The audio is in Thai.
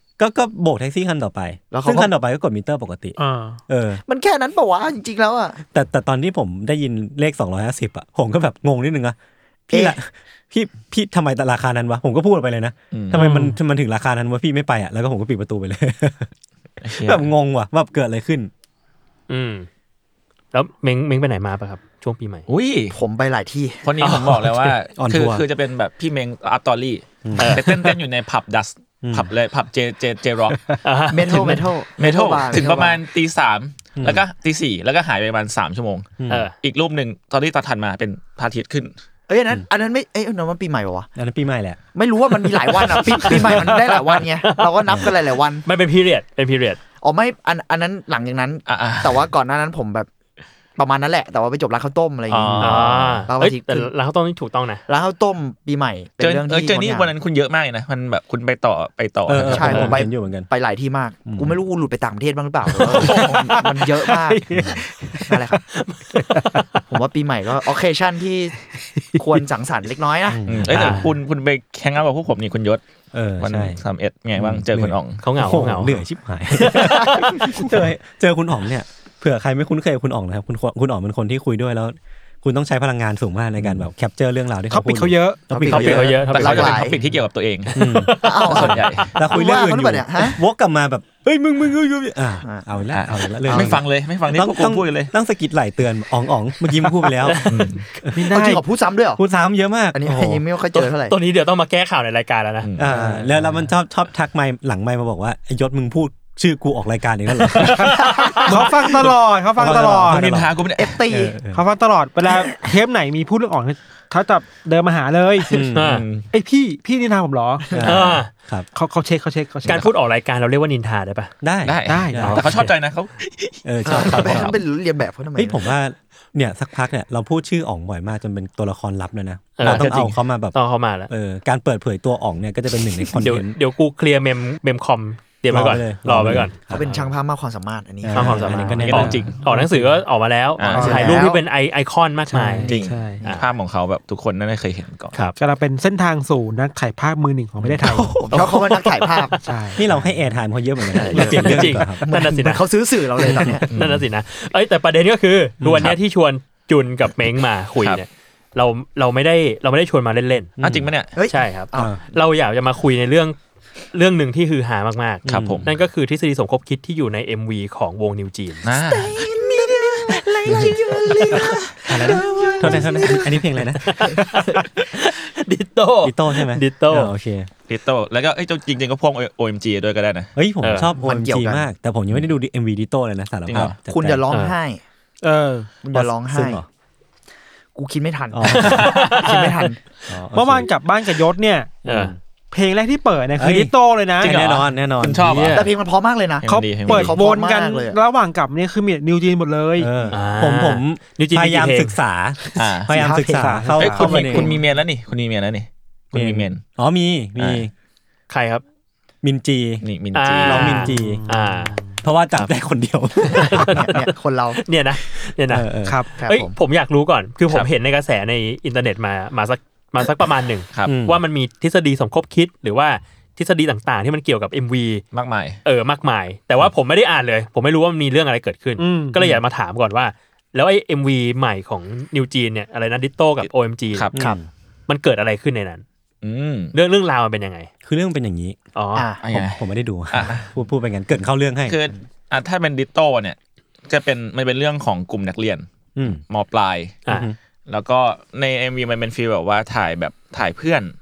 ก็ก็โบกแท็กซี่คันต่อไป แล้วเขาก็ ซึ่งคันต่อไปก็กดมิเตอร์ปกติ อ่า เออ มันแค่นั้นปะวะจริงๆแล้วอ่ะ แต่แต่ตอนที่ผมได้ยินเลข 250อ่ะ ผมก็แบบงงนิดนึงอะพี่ละพี่พี่ทำไมราคานั้นวะ ผมก็พูดไปเลยนะทำไมมันมันถึงราคานั้นวะพี่ไม่ไปอ่ะ แล้วก็ผมก็ปิดประตูไปเลย แบบงงว่ะแบบเกิดอะไรขึ้น อืม แล้วเม้งเม้งไปไหนมาปะครับ ช่วงปีใหม่ อุ้ย ผมไปหลาย ที่ คนนี้ผมบอกเลยว่า ออน คื ทั อ วร์ คือจะเป็นแบบพี่เมงอัตตอรี่ไปเต้นเต้นอยู่ในผับดัส อืม ผับเลยผับเจเจเจร็อก เมทัลเมทัล เมทัล บาร์ ถึงประมาณตีสามแล้วก็ตีสี่แล้วก็หายไปประมาณสามชั่วโมง เออ อีกรูปหนึ่งตอนที่ตาทันมาเป็นพระอาทิตย์ขึ้น เอ้ยอันนั้นอันนั้นไม่เอ้ยอันนั้นมันปีใหม่ปะวะ อันนั้นปีใหม่แหละ ไม่รู้ว่ามันมีหลายวันอ่ะปี ปีใหม่มันได้หลายวันไงเราก็นับกันหลายๆวัน มันเป็นพีเรียดเป็นพีเรียด อ๋อไม่อันอันนั้นหลังจากนั้น อ่า แต่ว่าก่อนหน้านั้นผมแบบประมาณนั้นแหละ แต่ว่าไปจบร้านข้าวต้มอะไรอย่างเงี้ย อ๋อ อ่า ร้าน เอ้ย อาทิตย์ แต่ คือ ร้านข้าวต้มนี่ถูกต้องนะ ร้านข้าวต้มปีใหม่ เป็น เจอ เรื่อง เออ ที่ เจอนี่ งดงาม วันนั้นคุณเยอะมากเลยนะ มันแบบคุณไปต่อไปต่อ เออเออ ใช่ ผ ผม มไป เห็นอยู่เหมือนกัน ไปหลายที่มาก อืม กูไม่รู้กูหลุดไปต่างประเทศบ้างหรือเปล่า มันเยอะมากอะไรครับ ผมว่าปีใหม่ก็ออเคชั่นที่ควรสังสรรค์เล็กน้อยนะ อืมเอ้ยแต่คุณคุณไปแข่งเอาท์กับพวกผมนี่คุณยศ เออ วัน ใช่ สามเอ็ดไงบ้างเจอคุณอ่อง เขาเหงา โอ้โหเขาเหงา เหนื่อยชิบหาย เจอเจอคุณอ๋องเนี่ยเผื่อใครไม่คุ้นเคยกับคุณอ๋องนะครับคุณคุณอ๋องเป็นคนที่คุยด้วยแล้ว คุณต้องใช้พลังงานสูงมากในการแบบแคปเจอร์เรื่องราวที่ เขา เขาพู ปิ ด ดเขาเยอะ เขาปิด เขา เขา ปิ เย ด อะ เขาเยอะ แต่เขา เขาปิด จะ เขาเยอะเป็นท็อปิกที่เกี่ยวกับตัวเอง อ้าว ส่วนใหญ่ แล้วคุยเรื่องอื่นอ ว่าเขาหรือเปล่าเนี่ยฮะ ยู่วกกลับมาแบบเฮ้ยมึงมึงมึงมึงอ่ะเอาอีกแล้วเอาอีกแล้วเลย ไม่ฟังเลยไม่ฟังที่ ต้อง พวกกู ต้อง พูดเลย ต้องสะกิดไหลเตือนอ๋องอ๋องเมื่อกี้มึงพูดไปแล้ว ไม่ เอา ได้ จริงกับผู้ซ้ำด้วยเหรอ พูดซ้ำเยอะมาก อันนี้ โอ้โห ยังไม่ค่อยเจอเท่าไหร่ ตัวนี้เดี๋ยวต้องมาแก้ข่าวในรายการแล้วนะ อ่าแล้วแล้วมันชอบชอบทักไมค์หลังไมค์มาบอกว่าไอ้ยศมึงพูดชื่อกูออกรายการอีกแล้วเหรอ เขาฟังตลอดเขาฟังตลอด เข มึงนินทากูไม่ได้ เอ เอ๊ะ ฟตี เออเออ เขาฟังตลอดเวลาเทปไหนมีพูดเรื่องอ่อนเขาจะเดินมาหาเลย อ่า ไอ้ยพี่พี่นินทาผมเหรอ อ่า ครับ เขาเขาเช็คเขาเช็คเขาเช็ค การพูดออกรายการเราเรียกว่านินทาได้ปะ ได้ ได้ ได้ อ๋อแต่เขาชอบใจนะเขา เออชอบชอบชอบ เป็นเรียนแบบเขาทำไม เฮ้ยผมว่าเนี่ยสักพักเนี่ยเราพูดชื่ออ๋องบ่อยมากจนเป็นตัวละครลับแล้วนะ เออ เราต้องเอาเขามาแบบ ต้องเข้ามาแล้ว เออการเปิดเผยตัวอ๋องเนี่ยก็จะเป็นหนึ่งในคอนเท เดี๋ยวน ต์ เดี๋ยวกูเคลียร์เมมเมมคอมเตรียมไว้ก่อน รอไว้ก่อน เขาเป็นช่างภาพมากความสามารถอันนี้ เออ ความความสามารอัถนนี้ก็แน่นอน ออกออกหนังสือก็ออกมาแล้ว อ่า ใช่ ถ่ายรูปที่เป็นไอไอคอนมากมาย จริง ใช่ ภาพของเขาแบบทุกคนน่าจะเคยเห็นก่อน ครับ ก็เราเป็นเส้นทางสู่นักถ่ายภาพมือหนึ่งของประเทศไทย ผมชอบเขาว่านักถ่ายภาพ ใช่ นี่เราให้แอร์ไทม์เขาเยอะเหมือนกันนะเราเตรียมเรื่อง จ จ ริ ริ ง ง ๆนั่นน่ะสิ เหมือ นะ นเขาซื้อสื่อเราเลยตอนเนี้ย นั่นน่ะสินะเอ้ยแต่ประเด็นก็คือคือวันเนี้ยที่ชวนจุนกับเม้งมาคุยเนี่ยเราเราไม่ได้เราไม่ได้ชวนมาเล่น อ่ะจริงปะเนี่ย เฮ้ย ๆใช่ครับ อ้าว เราอยากจะมาคุยในเรื่องเรื่องหนึ่งที่ฮือฮามาก ครับผม ๆ นั่นก็คือทฤษฎีสมคบคิดที่อยู่ใน MV ของวงนิวจีน อ่า อะไรนะโทษนะโทษนะอันนี้เพลงอะไรนะ ดิโต ดิโต้ใช่ไหม Ditto เออโอเค ดิโต้แล้วก็เอ้ยจริงๆก็พ่วง OMG ด้วยก็ได้นะ เฮ้ย ผม เออ ชอบ มันเกี่ยว OMG กัน มาก แต่ผมยังไม่ได้ดู MV ดิโต้เลยนะสาร จริง ภาพเหรอ จัด คุณ ไป อย่าร้องไห้ เออ คุณอย่าร้องไห้ ซึ้เรอ กูคิดไม่ทัน อ๋อ คิดไม่ทัน อ๋โค เมื่อวานกลับบ้านกับยศเนี่ย เออ เพลงแรกที่เปิดเนี่ยคือดิโต้เลยนะ จริงเหรอ แน่นอนแน่นอน คุณชอบอ่ะ แต่เพลงมันเพราะมากเลยนะ เพลง เขา ดี เปิด เขา วนกัน เพราะมากเลยอะ ระหว่างกลับเนี่ยคือมีนิวจีนหมดเลย เอออา ผมผม นิวจีน พ มีกี่ ยายาม เพลง ศึกษา อ่า พยายามศึกษา สี่ห้าเพลง เข้า เอ้ยคุณ เข้าไป มี ใน คุณมีเมียนแล้วนี่คุณมีเมียนแล้วนี่คุณมีเมียน อ๋อมีมี อ่า ใครครับ มินจี นี่มิน อ่า จี น้องมินจี อ่า เพราะว่าจับได้คนเดียว เนี่ยเนี่ยคนเรา เนี่ยนะเนี่ยนะ เออเออ ครับ ครับ เอ้ย ผม ผมอยากรู้ก่อน คือผมเห็นในกระแสในอินเทอร์เน็ตมามาสักมาสักประมาณหนึ่ง ครับ อืม ว่ามันมีทฤษฎีสมคบคิดหรือว่าทฤษฎีต่างๆ ที่มันเกี่ยวกับ MV มากมาย เออมากมาย แต่ว่าผมไม่ได้อ่านเลย ผมไม่รู้ว่ามันมีเรื่องอะไรเกิดขึ้น อืม ก็เลยอยากมาถามก่อนว่า แล้วไอ้ MV ใหม่ของนิวจีนเนี่ยอะไรนะดิโต้กับ OMG ครับ ครับ มันเกิดอะไรขึ้นในนั้น อืม เรื่องเรื่องราวมันเป็นยังไง คือเรื่องมันเป็นอย่างนี้ อ๋ออ อ่ะ อะ ผ ยัง ม ไง ผมไม่ได้ดู อ่ะ พูดพูดไปงั้นเกริดเข้าเรื่องให้ คืออ่ะถ้าเป็นดิโต้เนี่ย จะเป็นมันเป็นเรื่องของกลุ่มนักเรียน อืม มปลาย อ่ะ แล้วก็ใน MV มันเป็นฟีลแบบว่าถ่ายแบบถ่ายเพื่อน